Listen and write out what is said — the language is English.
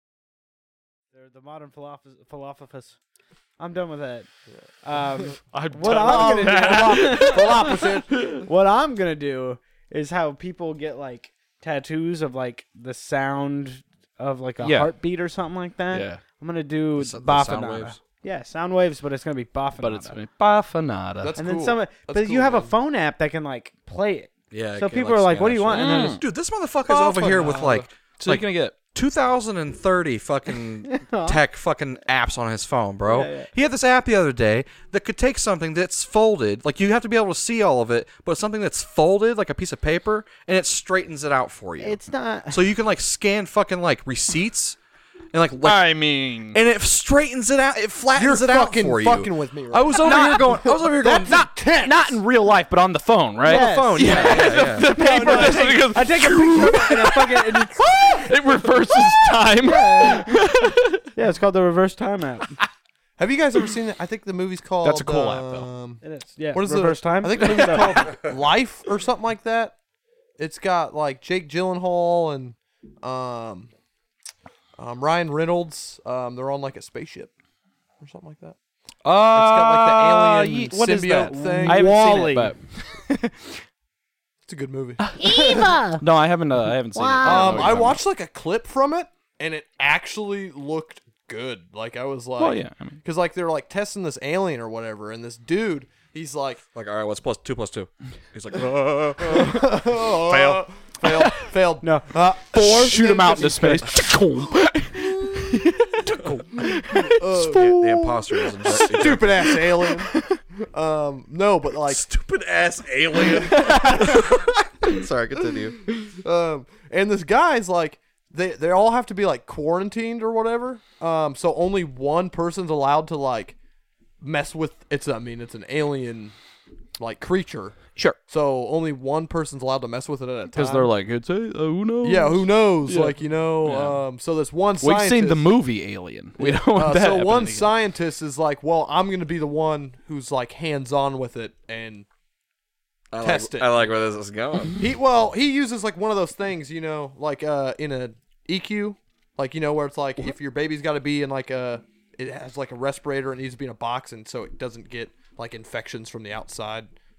They're the modern falafel- falafelfus. I'm done with that. Um, I'm what done Oh, I'm with gonna do, that. what I'm gonna do is how people get like tattoos of like the sound of like a Yeah. heartbeat or something like that. yeah, I'm gonna do The s- the sound bafanada. waves. Yeah, sound waves, but it's gonna be bafanada. but it's bafanada. That's and cool. then some, but you cool, have a man. phone app that can like play it. Yeah. So it can, people are like, "What do you scan want?" that And then Mm. shit. Dude, this motherfucker's over here with like so like you're gonna get 2030 fucking Yeah. tech fucking apps on his phone, bro. Yeah, yeah. He had this app the other day that could take something that's folded, like you have to be able to see all of it, but it's something that's folded like a piece of paper and it straightens it out for you. It's not. so you can like scan fucking like receipts and like, like I mean, and it straightens it out, it flattens You're it out fucking for you. fucking with me right I was over here going, I was over here going, not not in real life, but on the phone, right? Yes. phone. Yeah, yeah, yeah. The paper I just goes- I take a picture and I fucking. And it's, it reverses time. yeah, it's called the reverse time app. Have you guys ever seen it? I think the movie's called. That's a cool app, though. um, It is. Yeah. What is the reverse time? I think the movie's called Life or something like that. It's got like Jake Gyllenhaal and um, um, Ryan Reynolds. Um, they're on like a spaceship or something like that. Uh, it's got like the alien ye- what is symbiote that? thing. I haven't Wall-E. seen it, It's a good movie. but no, I haven't. Uh, I haven't seen it. Um, don't know what I you're watched like a clip from it, and it actually looked good. Like I was like, Well, yeah, I mean- because like they're like testing this alien or whatever, and this dude, he's like, Like, all right, what's plus two plus two? He's like, "Oh, fail, fail, failed. No. uh, talking about. Shoot him out into space. the, the imposter is stupid ass alien. Um, no, but like, stupid ass alien. Sorry, continue. um, and this guy's like, they they all have to be like quarantined or whatever. Um, so only one person's allowed to like mess with. It's I mean, it's an alien like creature. Sure. So only one person's allowed to mess with it at a time. Because they're like, it's a, uh, who knows? yeah, who knows? Yeah. Like you know, Yeah. um, so this one We've scientist, seen the movie Alien. We don't want uh, that. so one happening again. scientist is like, well, I'm gonna be the one who's like hands on with it, and I like, Test it. I like where this is going. he well he uses like one of those things, you know, like uh in a EQ, like you know where it's like if your baby's got to be in like a it has like a respirator and needs to be in a box, and so it doesn't get like infections from the outside.